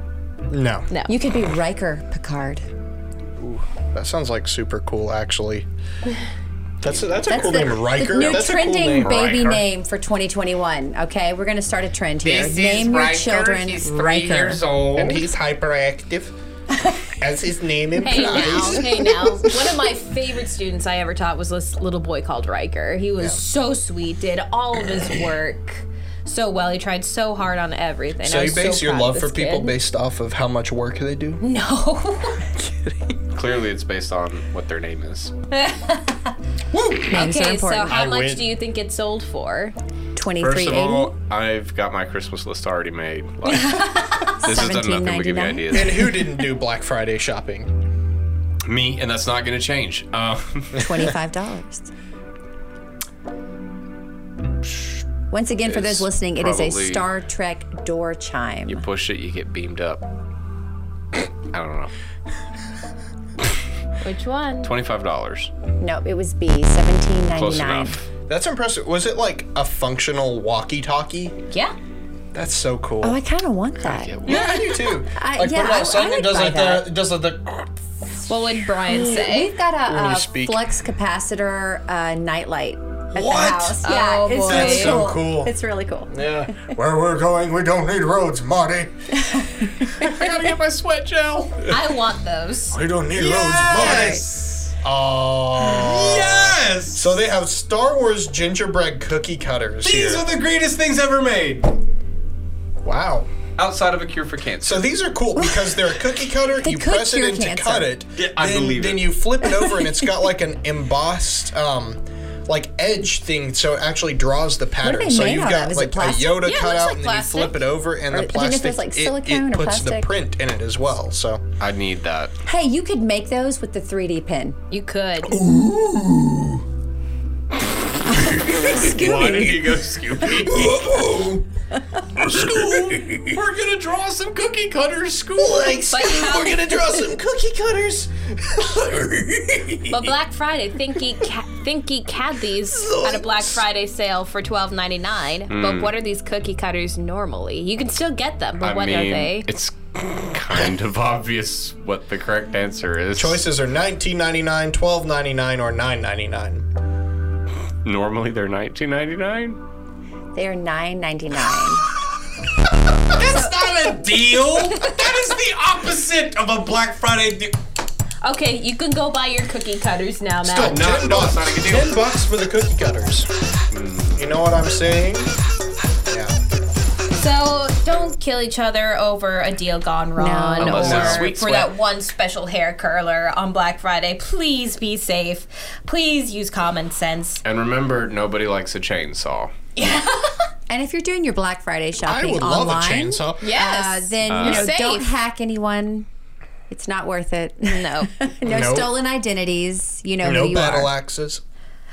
No. No. You could be Riker Picard. That sounds like super cool, actually. That's a, that's a That's cool the, name, Riker. the new that's trending a cool name. baby Riker. name for 2021. Okay, we're gonna start a trend here. name your children Riker. old. And he's hyperactive, as his name Hey implies. now, hey now. One of my favorite students I ever taught was this little boy called Riker. He was so sweet, did all of his work so well. He tried so hard on everything. I So you was base your proud of love for this people kid. based off of how much work they do? No. Clearly, it's based on what their name is. Names are okay, so important. how I much win. do you think it sold for? 2380. First of all, I've got my Christmas list already made. Like, this is nothing but give you 17.99. ideas. And who didn't do Black Friday shopping? Me, and that's not going to change. Uh, Twenty-five dollars. Once again, for It's those listening, it is a probably- Star Trek door chime. you push it, you get beamed up. I don't know. Which one? Twenty-five dollars. No, it was B, seventeen Close ninety-nine. enough. That's impressive. Was it like a functional walkie-talkie? Yeah. That's so cool. Oh, I kind of want that. yeah, I do too. I- like yeah, put it I- I outside and it would does buy like that. the it does like the What would Brian say? We've got a, When you uh, speak. flux capacitor uh, nightlight at What? the house. Yeah, Oh, it's boy. really That's so cool. It's really cool. Yeah. Where we're going, we don't need roads, Marty. I gotta get my sweat gel. I want those. We don't need Yes. roads, Marty. Oh. Yes. So they have Star Wars gingerbread cookie cutters these here. are the greatest things ever made, wow. outside of a cure for cancer. So these are cool because they're a cookie cutter. you could press it cure in cancer. to cut it. Yeah, I then, believe it. Then you flip it over and it's got like an embossed, um, like edge thing, so it actually draws the pattern. they so made you've out of? got Is it like a plastic? Yoda Yeah, it cutout, looks like and then plastic. you flip it over, and Or- I the think it's supposed plastic like it- silicone it or puts the plastic. print in it as well. So I need that. Hey, you could make those with the 3D pen. You could. Why did you go Scooby? We're gonna draw some cookie cutters, school. But how- gonna draw some cookie cutters. But Black Friday, Thinky Ca- Thinky had these at a Black Friday sale for twelve ninety nine. But what are these cookie cutters normally? You can still get them, but I what mean, are they? it's kind of obvious what the correct answer is. Choices are 19.99, 12.99, or 9.99. Normally they're 19.99. They are nine ninety nine. That's not a deal. that is the opposite of a Black Friday deal. Okay, you can go buy your cookie cutters now, Matt. No, Ten no, it's bucks. Uh, not a good deal. Hmm. Ten bucks for the cookie cutters. You know what I'm saying? Yeah. So don't kill each other over a deal gone wrong, No. Unless it's or sweet for sweat. that one special hair curler on Black Friday. Please be safe. Please use common sense. And remember, nobody likes a chainsaw. And if you're doing your Black Friday I shopping would online, love a chainsaw. uh, then you know, You're don't safe. hack anyone. It's not worth it. no. no Nope. stolen identities. You know No who you battle are. axes.